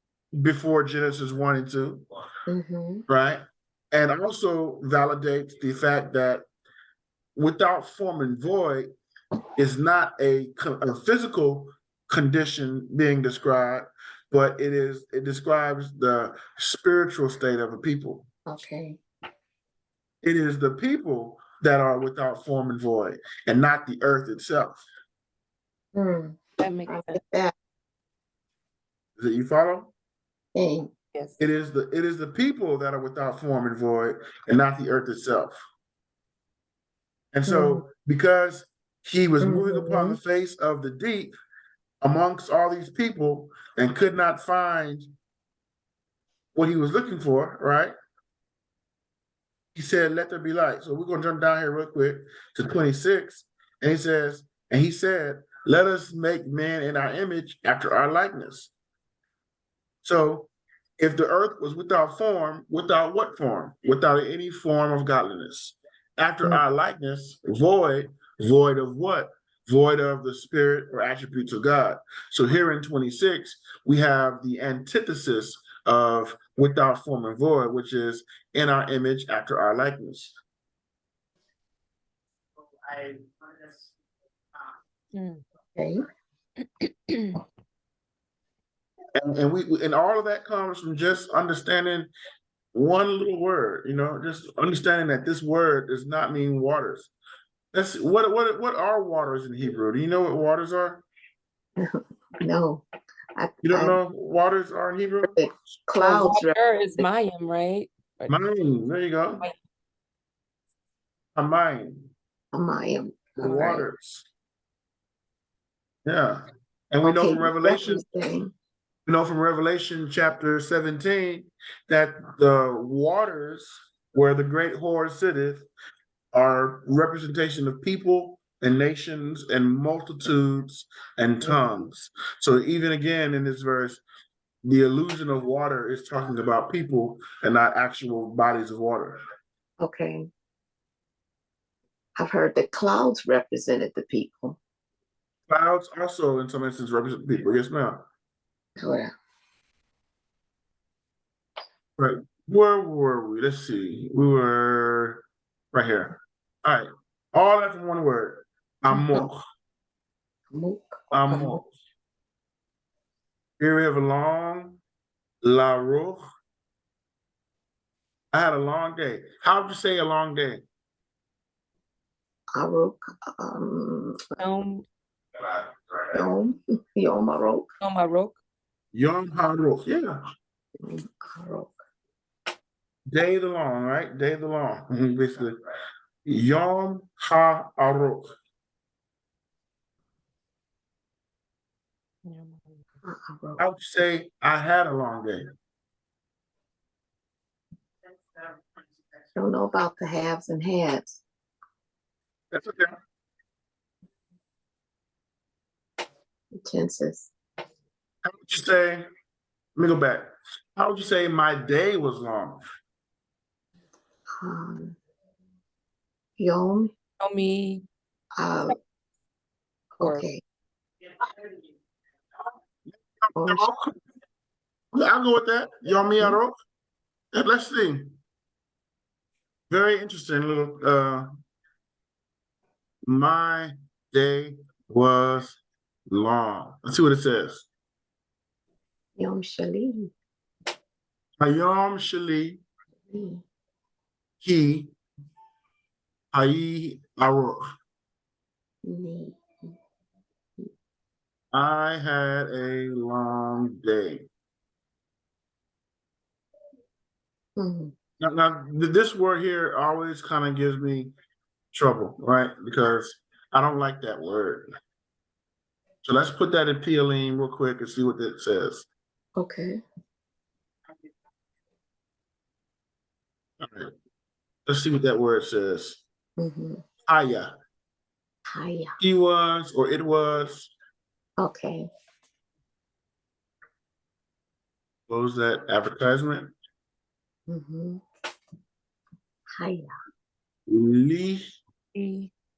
before Genesis one and two, hmm right? And also validates the fact that without form and void is not a, co- a physical condition being described, but it is it describes the spiritual state of a people. Okay. It is the people that are without form and void, and not the earth itself. Hmm. That makes I sense. like that That you follow? thing. Yes. It is the it is the people that are without form and void and not the earth itself. And so because he was moving upon the face of the deep amongst all these people and could not find what he was looking for, right? He said, Let there be light. So we're gonna jump down here real quick to 26. And he says, and he said, Let us make man in our image after our likeness. So if the earth was without form, without what form? Without any form of godliness. After Mm. our likeness, void, void of what? Void of the spirit or attributes of God. So here in 26, we have the antithesis of without form and void, which is in our image after our likeness. Okay. And, and we, we- and all of that comes from just understanding one little word, you know, just understanding that this word does not mean waters. That's what, what, what are waters in Hebrew? Do you know what waters are? No. I, You don't I- know what waters are in Hebrew? Clouds. right? Water is Mayim, right? Mine, there you go. A mine, Amayim. the All right. waters. Yeah, and we know Okay, from you Revelation, referencing. we know from Revelation chapter seventeen, that the waters where the great whore sitteth are representation of people and nations and multitudes and Mm-hmm. tongues. So even again in this verse, the illusion of water is talking about people and not actual bodies of water. Okay. I've heard the clouds represented the people. Clouds also in some instances represent people. Yes, ma'am. Correct. Where were we? Let's see. We were right here. All right. All that from one word. Amor. Mo- Amor. Here we have a long La Roche. I had a long day. How would you say a long day? Aruk, um, Um, Yom, Yom Aruk, on my rock. Yom Haroch. Yeah. Yom Aruk. Day of the long, right? Day of the long, basically. Yom Ha Aroch. Uh, Aruk. I would say I had a long day. Don't know about the haves and halves. That's okay. Tenses. How would you say, let me go back. How would you say my day was long? Um, Yom, Yomi, uh, or okay. I'll go with that. Yom Yarok. And Let's see. Very interesting little, uh, my day was long. Let's see what it says. Yom Shalim. Hayom Shali Ki Hayi Arok. Ni. I had a long day. Hmm. Now, now th- this word here always kind of gives me trouble, right? Because I don't like that word. So let's put that in PLM real quick and see what that says. Okay. All right. Let's see what that word says. Mm-hmm. Aya. Hiya. He was or it was. Okay. What was that advertisement? Mm-hmm. Hiya. Li E,